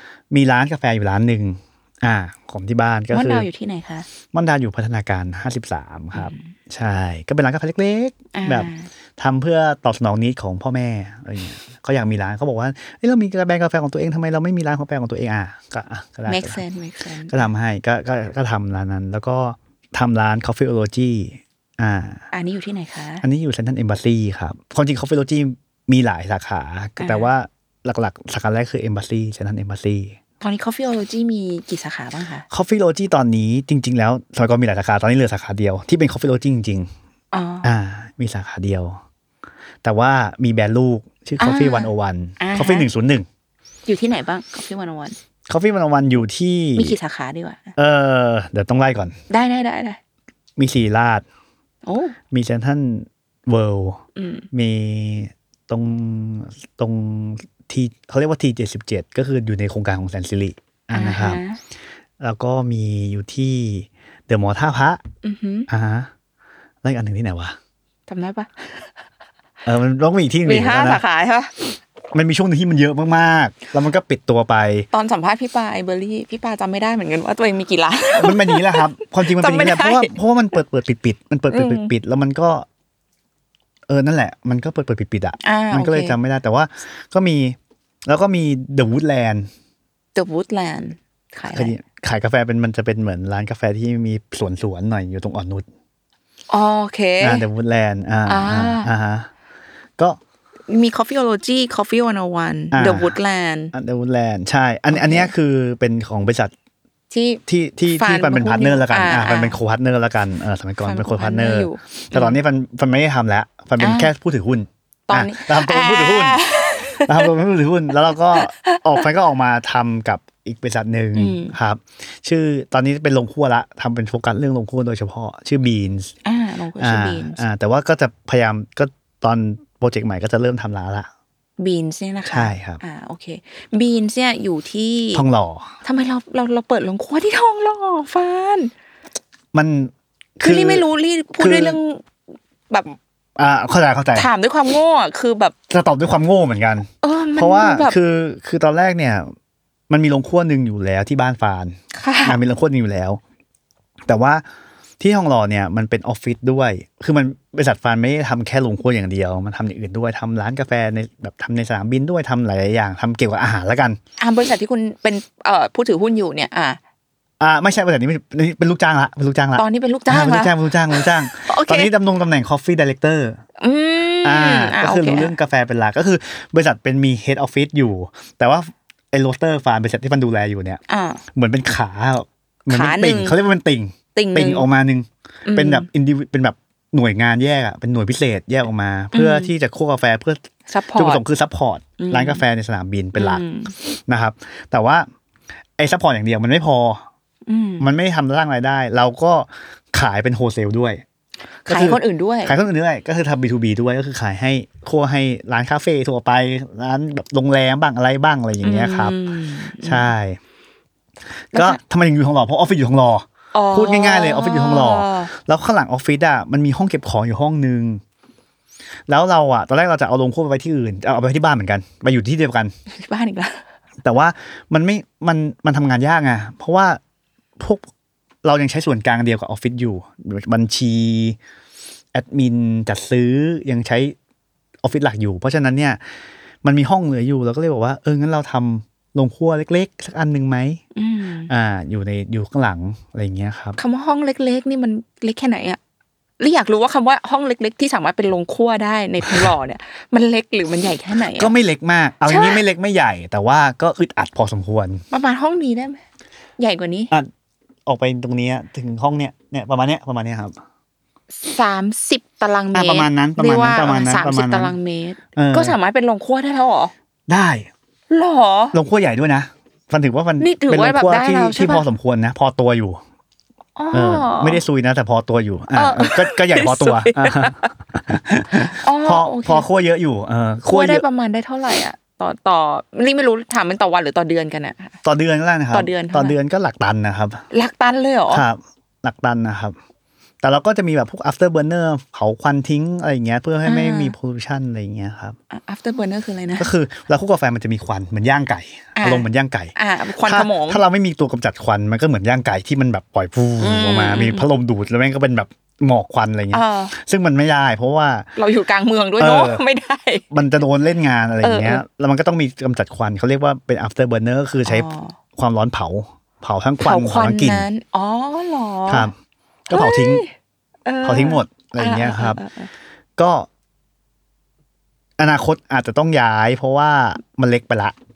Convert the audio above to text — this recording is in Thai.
มีร้านกาแฟอยู่ร้านหนึ่งอ่า ของที่บ้านก็ ม่อน คือ ดาวอยู่ที่ไหนคะ ม่อนดาวอยู่พัฒนาการ 53 ครับ ใช่ ก็เป็นร้านกาแฟเล็ก อ่า ๆ แบบทำเพื่อตอบสนองนิดของพ่อแม่อะไรเงี้ยเขาอยากมีร้านเขาบอกว่าเอ้ยเรามีกาแฟกาแฟของตัวเองทำไมเราไม่มีร้านกาแฟของตัวเองอ่ะก็อ่ะก็ได้ make sense make sense ก็ทำให้ก็ก็ก็ทำร้านนั้น แล้วก็ทำร้าน Coffee o l o g y อ่า อันนี้อยู่ที่ไหนคะ อันนี้อยู่เซนทันเอมบ s ซีครับความจริง Coffee o l o g y มีหลายสาขา แต่ว่าหลักๆ สาขาแรกคือเอมบ s ซีเซนทันเอมบ s ซี ตอนนี้ Coffeeology มีกี่สาขาบ้างคะ Coffee l o g y ตอนนี้จริง ๆ แล้วสมัยก่อนมีหลายสาขา ตอนนี้เหลือสาขาเดียวที่เป็น Coffee l o g y จริง อ๋อ ๆ อ่า มีสาขาเดียว แต่ว่ามีแบรนด์ลูกชื่อ Coffee อ่าอ่าฮ101ะ Coffee 101 อยู่ที่ไหนบ้าง Coffee 101 Coffee 101 อยู่ที่ มีกี่สาขาดีวะ เออเดี๋ยวต้องไล่ก่อน ได้ได้ได้ได้ มีสีราด โอ้ มีเซนทันเวิลด์ อืม มีตรงตรงที่เขาเรียกว่า T77 ก็คืออยู่ในโครงการของแสนสิริอ่านะครับ อ่าฮะ แล้วก็มีอยู่ที่เดอะมอท่าพระ อือหือ อ่าฮะแล้วอีกอันหนึ่งที่ไหนวะ จำได้ปะ เออมันต้องมีอีกที่หนึ่ง มี อีก ห้าสาแล้วนะ ขาใช่ปะ มันมีช่วงหนึงที่มันเยอะมากๆ แล้วมันก็ปิดตัวไป ตอนสัมภาษณ์พี่ปาไอเบอรี่ พี่ปาจำไม่ได้เหมือนกันว่าตัวเองมีกี่ร้าน มันเป็นอย่างนี้แหละครับ ความจริงมันเป็นอย่างจำนี้แหละเพ ไม่ ราะ ได้ ว่าเพราะว่ามันเปิดเปิดปิดปิดมันเปิดเปิดปิดปิดแล้วมันก็ เออนั่นแหละ มันก็เปิดเปิดปิดปิดอ่ะ อ่ามั มันก็เลย โอเค จำไม่ได้แต่ว่าก็มี แล้วก็มีเดอะวูดแลนด์ The Woodland ขายอะไร ขายกาแฟเป็นมันจะเป็นเหมือนร้านกาแฟที่มีสวนสวนๆหน่อยอยู่ตรงอ่อนนุช โอเค อ่าเดอะวูดแลนด์อ่า อ่า อ่าอ่าฮะก็ มี Coffeeology Coffee อ่า 101 The Woodland เดอะวูดแลนด์ใช่ อันอันเนี้ยคือเป็นของบริษัท ที่ ที่ที่ที่ ฟั ฟั น นเป็น หุ้น พาร์ทเนอร์แล้วกัน อ่า อ่าฟัน อ่า เป็นโคพาร์ทเนอร์แล้วกัน เออสมัยก่อน ฟัน เป็นโคพาร์ทเนอร์ co-partner อยู่ แต่ตอนนี้ฟันฟันไม่ได้ทำแล้ว ฟันเป็น อ่า แค่ผู้ถือหุ้น ตอนนี้ ะเราทำตัวเป็นผู้ถือหุ้น อ่า เราทำตัวเป็นผู้ถือหุ้น แล้วเรา ก็ออกฟันก็ออกมาทำกับอีกบริษัทหนึ่งครับ ชื่อตอนนี้เป็นลงคั่วละทำเป็นโฟกัสเรื่องลงคั่วโดยเฉพาะ ชื่อ Beans อ่าเราก็ชื่อ Beans อ่า แต่ว่าก็จะพยายามก็ตอนโปรเจกต์ใหม่ก็จะเริ่มทำร้านละ บีนส์เนี่ยนะคะ ใช่ครับ อ่าโอเคบีนส์เนี่ยอยู่ที่ ทองหล่อ ทำไมเราเราเราเปิดโรงครัวที่ทองหล่อฟาน มัน คือรี่ไม่รู้รี่พูดด้วยเรื่องแบบ อ่าเข้าใจเข้าใจ ถามด้วยความโง่อะคือแบบ จะตอบด้วยความโง่เหมือนกัน เออมัน เพราะว่า แบบ คือคือตอนแรกเนี่ย มันมีโรงครัวหนึ่งอยู่แล้วที่บ้านฟาน ค่ะ อ่ะมีโรงครัวหนึ่งอยู่แล้ว แต่ว่า ที่ห้องหล่อเนี่ยมันเป็นออฟฟิศด้วย คือมันบริษัทฟันไม่ได้ทำแค่โรงครัวอย่างเดียว มันทำอย่างอื่นด้วยทำร้านกาแฟในแบบทำในสนามบินด้วยทำหลายๆอย่างทำเกี่ยวกับอาหารละกัน อ่าบริษัทที่คุณเป็นเอ่อผู้ถือหุ้นอยู่เนี่ยอ่า อ่าไม่ใช่บริษัทนี้ไม่นี่เป็นลูกจ้างละเป็นลูกจ้างละ ตอนนี้เป็นลูกจ้าง อ่เป็นลู ละ กจ้างเป็นลูกจ้างเป็นลูกจ้าง โอเค ตอนนี้ดำรงตำแหน่ง Coffee Director อืม อ่าก็ โอ คือ เค รู้เรื่องกาแฟเป็นหลักก็คือบริษัทเป็นมี Head Office อยู่ แต่ว่าไอ้โรสเตอร์ฟาร์มบริษัทที่ฟันดูแลอยู่เนี่ย อ่า เหมือนเป็นขาเหมือนเป็น ขาหนึ่ ติ่ ง งเขาเรียกว่าเป็นติ่ง ติ่งห ติ่ นึ่ ง ง ออกมาหนึ่ง อืม เป็นแบบอินดิเป็นแบบหน่วยงานแยกอะเป็นหน่วยพิเศษแยกออกมา เพื่ออ ม ที่จะคั่วกาแฟเพื่อ ซัพพอ จุดประ ร์ ส ต งค์คือซัพพอร์ต อืม ร้านกาแฟในสนามบินเป็นหลัก อืม นะครับ แต่ว่าไอ้ซัพพอร์ตอย่างเดียวมันไม่พอ อืม มันไม่ทำร่างรายได้ เราก็ขายเป็นโฮเซลด้วยก็ ขายคนอื่นด้วย ขายคนอื่นด้วย ก็คือทำ B2B ด้วยก็คือขายให้คั่วให้ร้านคาเฟ่ทั่วไปร้านแบบโรงแรมบ้างอะไรบ้างอะไรอย่างเงี้ยครับ อืม ใช่ แล้ว ก็ จะ ทำไมถึงอยู่ทองหล่อเพราะออฟฟิศอยู่ทองหล่อ อ๋อ พูดง่ายๆเลยออฟฟิศอยู่ทองหล่อ แล้วข้างหลังออฟฟิศอ่ะมันมีห้องเก็บของอยู่ห้องนึง แล้วเราอ่ะ ตอนแรกเราจะเอาลงควบไปที่อื่นเอาไปไว้ที่บ้านเหมือนกัน ไปอยู่ที่เดียวกัน ที่บ้านอีกแล้ว แต่ว่ามันไม่มันมันทำงานยากไงเพราะว่าพวกเรายังใช้ส่วนกลางเดียวกับออฟฟิศอยู่ บัญชี แอดมินจัดซื้อยังใช้ออฟฟิศหลักอยู่ เพราะฉะนั้นเนี่ยมันมีห้องเหลืออยู่เราก็เลยบอกว่าเอองั้นเราทำลงครัวเล็กๆ สักอันหนึ่งไหม อืม อ่า อยู่ในอยู่ข้างหลังอะไรอย่างเงี้ยครับ คำว่าห้องเล็ก ๆ นี่มันเล็กแค่ไหนอะแล้วอยากรู้ว่าคำว่าห้องเล็ก ๆ ที่สามารถเป็นโรงครัวได้ในทองหล่อเนี่ย มันเล็กหรือมันใหญ่แค่ไหนอะ ก็ไม่เล็กมาก เอาอย่างนี้ ใช่ ไม่เล็กไม่ใหญ่ แต่ว่าก็อึดอัดพอสมควร ประมาณห้องนี้ได้ไหมใหญ่กว่านี้ อ่ะ ออกไปตรงเนี้ยถึงห้องเนี้ยเนี่ยประมาณเนี้ยประมาณเนี้ยครับ สามสิบตารางเมตร อ่ะประมาณนั้นประมาณนั้เยกนว่ ประมาณนั้น สาม ประ สิบมาณนั้น ตารางเมตร เออ ก็สามารถเป็นโรงครัวได้แล้วเหรอ ได้ หรอ ลงขั้วใหญ่ด้วยนะฟันถือว่าฟัน นี่ถือ เป็นล ว่าง แบบ ขั้ว ได้ ที่ แล้วใช่ ที่ ปะ พอสมควรนะ พอตัวอยู่ อ๋อ เออไม่ได้ซุยนะ แต่พอตัวอยู่อ่ะ เออ เออก็ก็ใหญ่พอตัว ไม่ซุย อ่ะพอ โเค พอขั้วเยอะอยู่เออ คั่ ขั้ ว ว ได้ เยอะ ประมาณได้เท่าไหร่อ่ะต่อต่อนี่ไม่รู้ถามมันต่อวันหรือต่อเดือนกันอะ ต่อเดือนก็ได้นะครับ ต่อเดือนเท่าไหร่ ต่อเดือนก็หลักตันนะครับ หลักตันเลยเหรอ ครับหลักตันนะครับ แต่เราก็จะมีแบบพวก after burner เผาควันทิ้งอะไรอย่างเงี้ยเพื่อให้ไม่มี pollution อะไรอย่างเงี้ยครับ อ่ะ after burner คืออะไรนะ ก็คือเราคั่วกาแฟมันจะมีควันเหมือนย่างไก่ อ่า อารมณ์เหมือนย่างไก่ อ่ะควัน ถ้า ขโมง ถ้าเราไม่มีตัวกำจัดควันมันก็เหมือนย่างไก่ที่มันแบบปล่อยฟู อืม ออกมา อืม มีพัดลมดูดแล้วแม่งก็เป็นแบบหมอกควันอะไรเงี้ เอย อ ซึ่งมันไม่ได้เพราะว่า เราอยู่กลางเมืองด้วยเนาะ เออ ไม่ได้ มันจะโดนเล่นงานอะไรอย่างเงี้ยแล้วมันก็ต้องมีกำจัดควันเขาเรียกว่าเป็น after burner คือใช้ อ๋อ ความร้อนเผา เผาทั้งควัน เผาค เผา วัน ทั้งกลิ่น นั้นอ๋อเหรอ ครับก็เผาทิ้ง ออ เผาทิ้งหมดอะไรอย่างเงี้ยครับ ออเออเออ ก็ อนาคตอาจจะต้องย้าย เพราะว่ามันเล็กไปละ